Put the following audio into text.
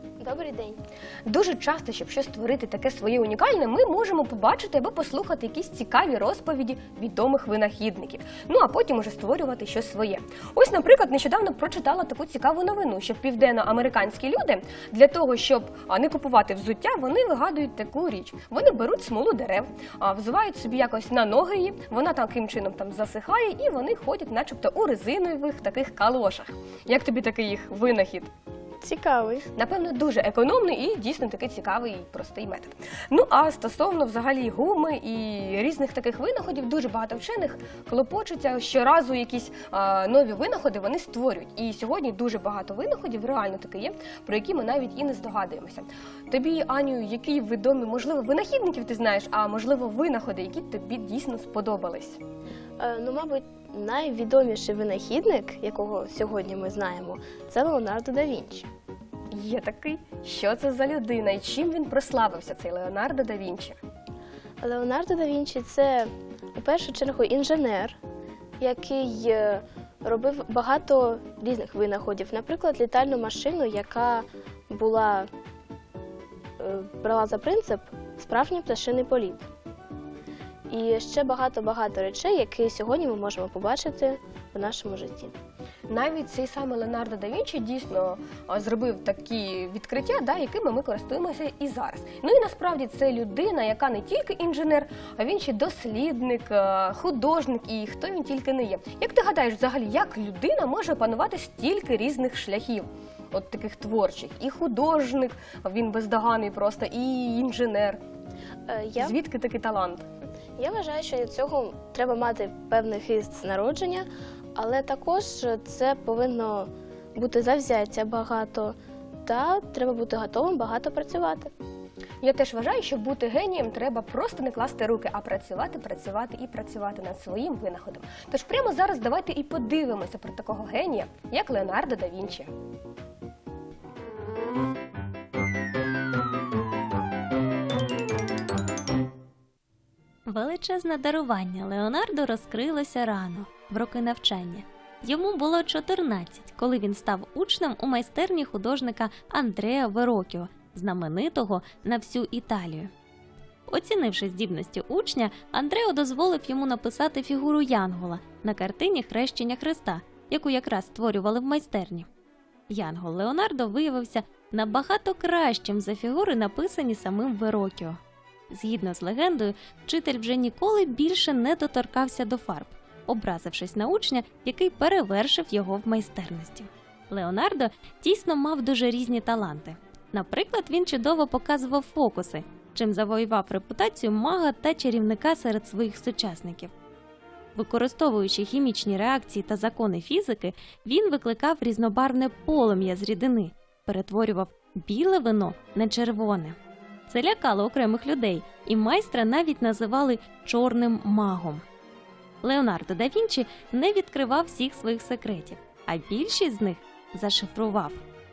Добрий день. Дуже часто, щоб щось створити таке своє унікальне, ми можемо побачити або послухати якісь цікаві розповіді відомих винахідників. Ну а потім уже створювати щось своє. Ось, наприклад, нещодавно прочитала таку цікаву новину, що південноамериканські люди для того, щоб не купувати взуття, вони вигадують таку річ. Вони беруть смолу дерев, взувають собі якось на ноги її, вона таким чином там засихає, і вони ходять, начебто, у резинових таких калошах. Як тобі такий їх винахід? Цікавий. Напевно, дуже економний і дійсно такий цікавий і простий метод. Ну а стосовно взагалі гуми і різних таких винаходів, дуже багато вчених клопочуться щоразу якісь а, нові винаходи вони створюють. І сьогодні дуже багато винаходів реально таки є, про які ми навіть і не здогадуємося. Тобі, Аню, які відомі, можливо, винахідників ти знаєш, а можливо, винаходи, які тобі дійсно сподобались. Е, ну, мабуть, найвідоміший винахідник, якого сьогодні ми знаємо, це Леонардо да Вінчі. Є такий, що це за людина і чим він прославився, цей Леонардо да Вінчі. Леонардо да Вінчі це у першу чергу інженер, який е, робив багато різних винаходів. Наприклад, літальну машину, яка була е, брала за принцип справжній пташиний політ. І ще багато-багато речей, які сьогодні ми можемо побачити в нашому житті. Навіть цей самий Леонардо да Вінчі дійсно зробив такі відкриття, да, якими ми користуємося і зараз. Ну і насправді це людина, яка не тільки інженер, а він ще дослідник, художник і хто він тільки не є. Як ти гадаєш, взагалі, як людина може опанувати стільки різних шляхів? От таких творчих, і художник, він бездоганний просто, і інженер. Е, Я Звідки такий талант? Я вважаю, що для цього треба мати певний хист з народження, але також це повинно бути завзяття багато, та треба бути готовим багато працювати. Я теж вважаю, що бути генієм треба просто не класти руки, а працювати, працювати і працювати над своїм винаходом. Тож прямо зараз давайте і подивимося про такого генія, як Леонардо да Вінчі. Величезне дарування Леонардо розкрилося рано, в роки навчання. Йому було 14, коли він став учнем у майстерні художника Андреа Верокіо, знаменитого на всю Італію. Оцінивши здібності учня, Андрео дозволив йому написати фігуру Янгола на картині Хрещення Христа, яку якраз створювали в майстерні. Янгол Леонардо виявився набагато кращим за фігури, написані самим Верокіо. Згідно з легендою, вчитель вже ніколи більше не доторкався до фарб, образившись на учня, який перевершив його в майстерності. Леонардо дійсно мав дуже різні таланти. Наприклад, він чудово показував фокуси, чим завоював репутацію мага та чарівника серед своїх сучасників. Використовуючи хімічні реакції та закони фізики, він викликав різнобарвне полум'я з рідини, перетворював біле вино на червоне. Це лякало окремих людей, і майстра навіть називали чорним магом. Леонардо да Вінчі не відкривав всіх своїх секретів, а більшість з них зашифрував.